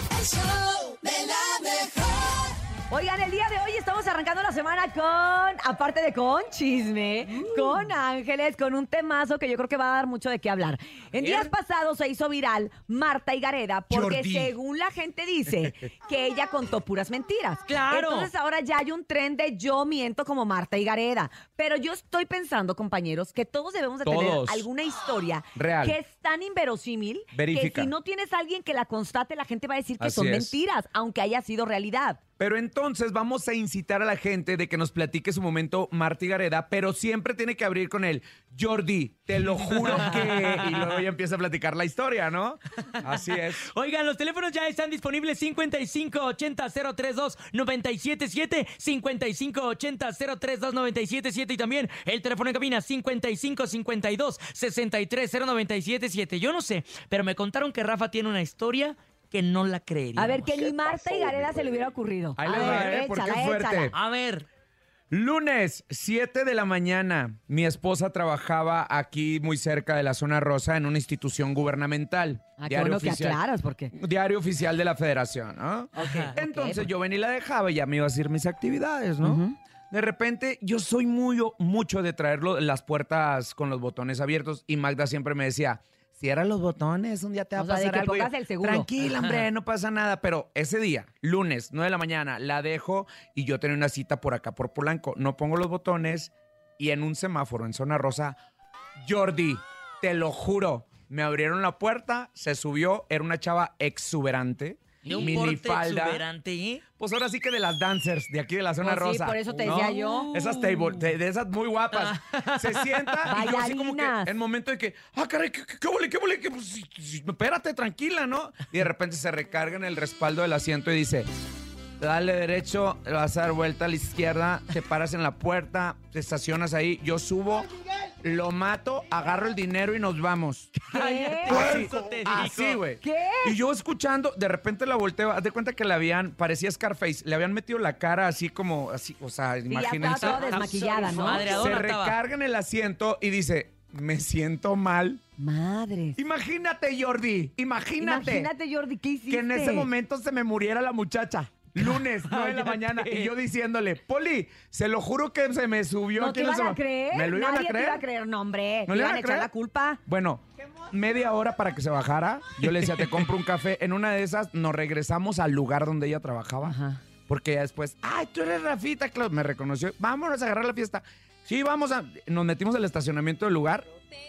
show de la mejor. Oigan, el día de hoy estamos arrancando la semana con, aparte de con chisme, Mm. con ángeles, con un temazo que yo creo que va a dar mucho de qué hablar. En días pasados se hizo viral Marta Higareda porque Jordi. según la gente dice que ella contó puras mentiras. Claro. Entonces ahora ya hay un tren de yo miento como Marta Higareda. Pero yo estoy pensando, compañeros, que todos debemos de tener Todos. alguna historia Real. que es tan inverosímil que Verifica. si no tienes a alguien que la constate, la gente va a decir que Así son es. mentiras, aunque haya sido realidad. Pero entonces vamos a incitar a la gente de que nos platique su momento Marta Gareda, pero siempre tiene que abrir con él. Jordi, te lo juro que... Y luego ya empieza a platicar la historia, ¿no? Así es. Oigan, los teléfonos ya están disponibles 5580-032-977, 5580-032-977 y también el teléfono en cabina 5552-630977. Yo no sé, pero me contaron que Rafa tiene una historia que no la creería. A ver, que ni Marta y Gareda se le hubiera ocurrido. Ahí a les va, ver, ¿eh? Porque es fuerte. A ver. Lunes, 7 de la mañana. Mi esposa trabajaba aquí muy cerca de la zona rosa en una institución gubernamental. Ah, qué Diario bueno que oficial. aclaras, porque... Diario oficial de la federación, ¿no? Entonces ok. yo venía y la dejaba y ya me iba a hacer mis actividades, ¿no? Ujú. De repente, yo soy muy, o- mucho de traer lo- las puertas con los botones abiertos y Magda siempre me decía, cierra los botones, un día te va O a sea, de pasar que algo". Y yo, pongas el seguro. Tranquila, hombre, no pasa nada. Pero ese día, lunes, 9 de la mañana, la dejo y yo tenía una cita por acá, por Polanco. No pongo los botones y en un semáforo, en zona rosa, Jordi, te lo juro, me abrieron la puerta, se subió, era una chava exuberante. De un porte Minifalda. exuberante, ¿eh? Pues ahora sí que de las dancers de aquí de la zona Pues sí, rosa. por eso te ¿no? decía yo. Esas table, de, de esas muy guapas. Se sienta y yo así como que Ah. Bailarinas. en momento de que, ah, caray, qué qué- qué huele, qué huele, qué- pues, sí, sí, espérate, tranquila, ¿no? Y de repente se recarga en el respaldo del asiento y dice, dale derecho, le vas a dar vuelta a la izquierda, te paras en la puerta, te estacionas ahí, yo subo, lo mato, agarro el dinero y nos vamos. Cállate, eso te digo. Así, güey. ¿Qué? Y yo escuchando, de repente la volteo, haz de cuenta que le habían, parecía Scarface, le habían metido la cara así como, así, o sea, Sí, ya estaba imagínense. todo desmaquillada, ¿no? Madre. Se Adorno estaba. recarga en el asiento y dice, me siento mal. Madre. Imagínate, Jordi, imagínate, Imagínate, Jordi, ¿qué hiciste? que en ese momento se me muriera la muchacha. Lunes, 9 de Cállate. la mañana, y yo diciéndole, Poli, se lo juro que se me subió ¿No te aquí en la iban a sema-". creer? ¿Me lo iban Nadie a creer? te iba a creer, no, hombre. ¿No te le iban iban a a echar creer? la culpa. Bueno, media hora para que se bajara. Yo le decía, te compro un café. En una de esas nos regresamos al lugar donde ella trabajaba. Ajá. Porque ya después, ay, tú eres Rafita, claro, me reconoció. Vámonos a agarrar la fiesta. Sí, vamos a... Nos metimos al estacionamiento del lugar.